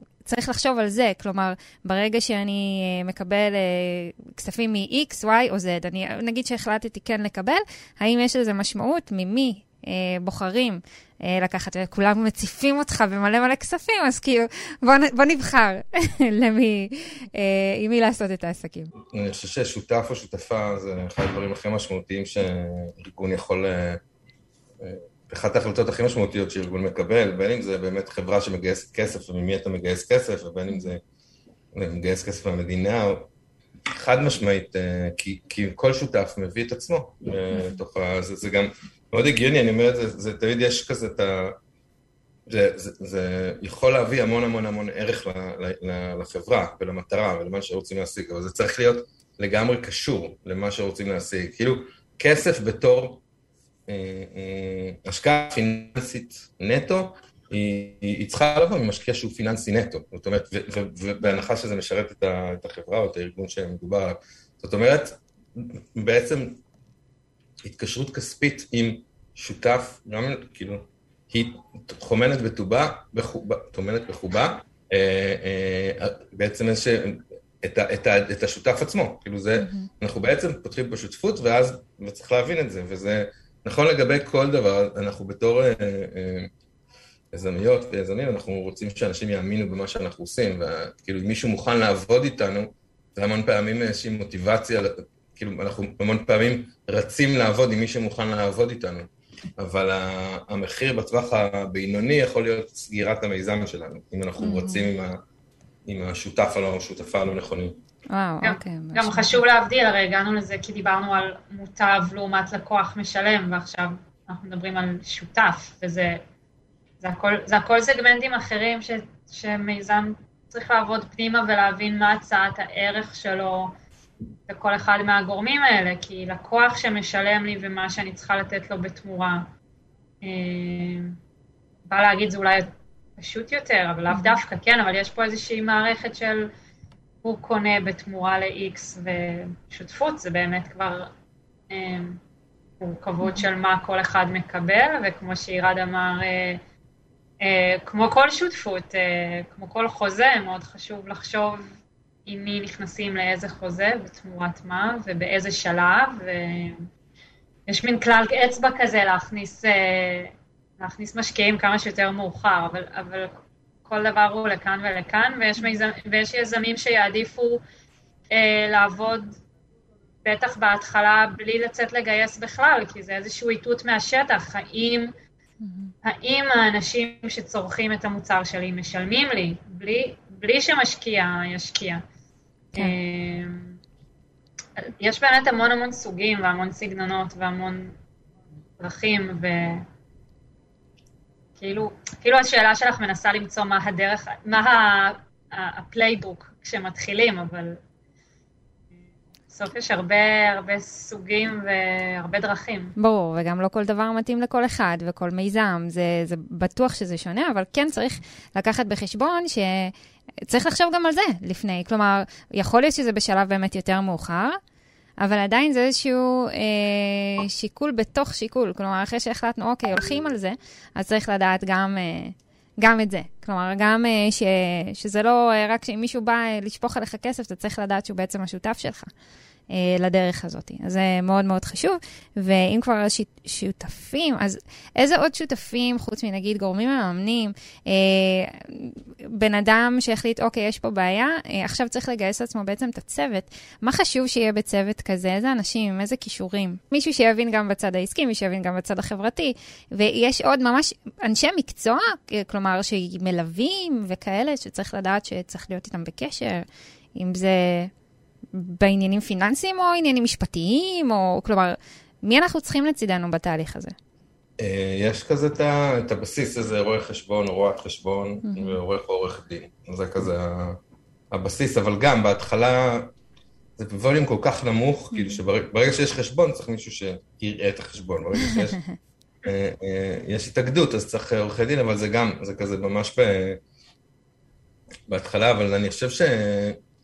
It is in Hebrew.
צריך לחשוב על זה, כלומר, ברגע שאני אה, מקבל uh, כספים מ-X, Y או Z, אני, נגיד שהחלטתי כן לקבל, האם יש לזה משמעות ממי uh, בוחרים לקחת, וכולם מציפים אותך במלא מלא כספים, אז כאילו, בוא, בוא נבחר למי, עם מי לעשות את העסקים. אני חושב ששותף או שותפה זה אחד הדברים הכי משמעותיים שארגון יכול... אחת ההחלטות הכי משמעותיות שארגון מקבל, בין אם זה באמת חברה שמגייסת כסף וממי אתה מגייס כסף, ובין אם זה מגייס כסף מהמדינה, חד משמעית, אה, כי, כי כל שותף מביא את עצמו לתוך ה... זה, זה גם מאוד הגיוני, אני אומר את זה, זה תמיד יש כזה את ה... זה, זה, זה יכול להביא המון המון המון ערך ל, ל, לחברה ולמטרה ולמה שרוצים להשיג, אבל זה צריך להיות לגמרי קשור למה שרוצים להשיג. כאילו, כסף בתור אה, אה, השקעה פיננסית נטו, היא, היא צריכה לבוא ממשקיע שהוא פיננסי נטו. זאת אומרת, ובהנחה שזה משרת את, ה, את החברה או את הארגון שמדובר עליו. זאת אומרת, בעצם התקשרות כספית עם שותף, גם כאילו, היא טומנת בטובה, טומנת בחובה, אה, בעצם איזה, את, ה, את, ה, את השותף עצמו. כאילו זה, mm-hmm. אנחנו בעצם פותחים פה שותפות, ואז, וצריך להבין את זה, וזה... נכון לגבי כל דבר, אנחנו בתור אה, אה, יזמיות ויזמים, אנחנו רוצים שאנשים יאמינו במה שאנחנו עושים, וכאילו אם מישהו מוכן לעבוד איתנו, זה המון פעמים איזושהי מוטיבציה, כאילו אנחנו המון פעמים רצים לעבוד עם מי שמוכן לעבוד איתנו, אבל המחיר בטווח הבינוני יכול להיות סגירת המיזם שלנו, אם אנחנו mm-hmm. רצים עם, ה, עם השותף הלא, השותפה הלא נכונים. וואו, גם, אוקיי. גם חשוב להבדיל, הרי הגענו לזה כי דיברנו על מוטב לעומת לקוח משלם, ועכשיו אנחנו מדברים על שותף, וזה זה הכל, זה הכל סגמנטים אחרים ש, שמיזם צריך לעבוד פנימה ולהבין מה הצעת הערך שלו לכל אחד מהגורמים האלה, כי לקוח שמשלם לי ומה שאני צריכה לתת לו בתמורה, אה, בא להגיד זה אולי פשוט יותר, אבל לאו דווקא, כן, אבל יש פה איזושהי מערכת של... הוא קונה בתמורה ל-X, ושותפות זה באמת כבר אה, מורכבות של מה כל אחד מקבל, וכמו שעירד אמר, אה, אה, כמו כל שותפות, אה, כמו כל חוזה, מאוד חשוב לחשוב עם מי נכנסים לאיזה חוזה, בתמורת מה, ובאיזה שלב, ויש מין כלל אצבע כזה להכניס, אה, להכניס משקיעים כמה שיותר מאוחר, אבל, אבל כל דבר הוא לכאן ולכאן, ויש, מיזמ, ויש יזמים שיעדיפו אה, לעבוד בטח בהתחלה בלי לצאת לגייס בכלל, כי זה איזשהו איתות מהשטח. האם, mm-hmm. האם האנשים שצורכים את המוצר שלי משלמים לי, בלי, בלי שמשקיע ישקיע? כן. אה, יש באמת המון המון סוגים והמון סגנונות והמון דרכים, ו... כאילו, כאילו השאלה שלך מנסה למצוא מה הדרך, מה הפלייבוק כשמתחילים, אבל בסוף יש הרבה, הרבה סוגים והרבה דרכים. ברור, וגם לא כל דבר מתאים לכל אחד וכל מיזם, זה, זה בטוח שזה שונה, אבל כן צריך לקחת בחשבון שצריך לחשוב גם על זה לפני. כלומר, יכול להיות שזה בשלב באמת יותר מאוחר, אבל עדיין זה איזשהו אה, שיקול בתוך שיקול. כלומר, אחרי שהחלטנו, אוקיי, הולכים על זה, אז צריך לדעת גם, אה, גם את זה. כלומר, גם אה, ש, שזה לא אה, רק שאם מישהו בא אה, לשפוך עליך כסף, אתה צריך לדעת שהוא בעצם השותף שלך. אה, לדרך הזאת. אז זה מאוד מאוד חשוב. ואם כבר שותפים, אז איזה עוד שותפים, חוץ מנגיד גורמים מממנים, אה, בן אדם שהחליט, אוקיי, יש פה בעיה, אה, עכשיו צריך לגייס לעצמו בעצם את הצוות. מה חשוב שיהיה בצוות כזה? איזה אנשים, איזה כישורים? מישהו שיבין גם בצד העסקי, מישהו שיבין גם בצד החברתי. ויש עוד ממש אנשי מקצוע, כלומר, שמלווים וכאלה, שצריך לדעת שצריך להיות איתם בקשר. אם זה בעניינים פיננסיים או עניינים משפטיים, או כלומר, מי אנחנו צריכים לצידנו בתהליך הזה? אה, יש כזה את הבסיס הזה, רואה חשבון, רואת חשבון, ועורך או עורך דין. זה כזה הבסיס, אבל גם בהתחלה זה בווליום כל כך נמוך, כאילו שברגע שיש חשבון צריך מישהו שיראה את החשבון. ברגע שיש יש התאגדות, אז צריך עורכי דין, אבל זה גם, זה כזה ממש ב... בהתחלה, אבל אני חושב ש...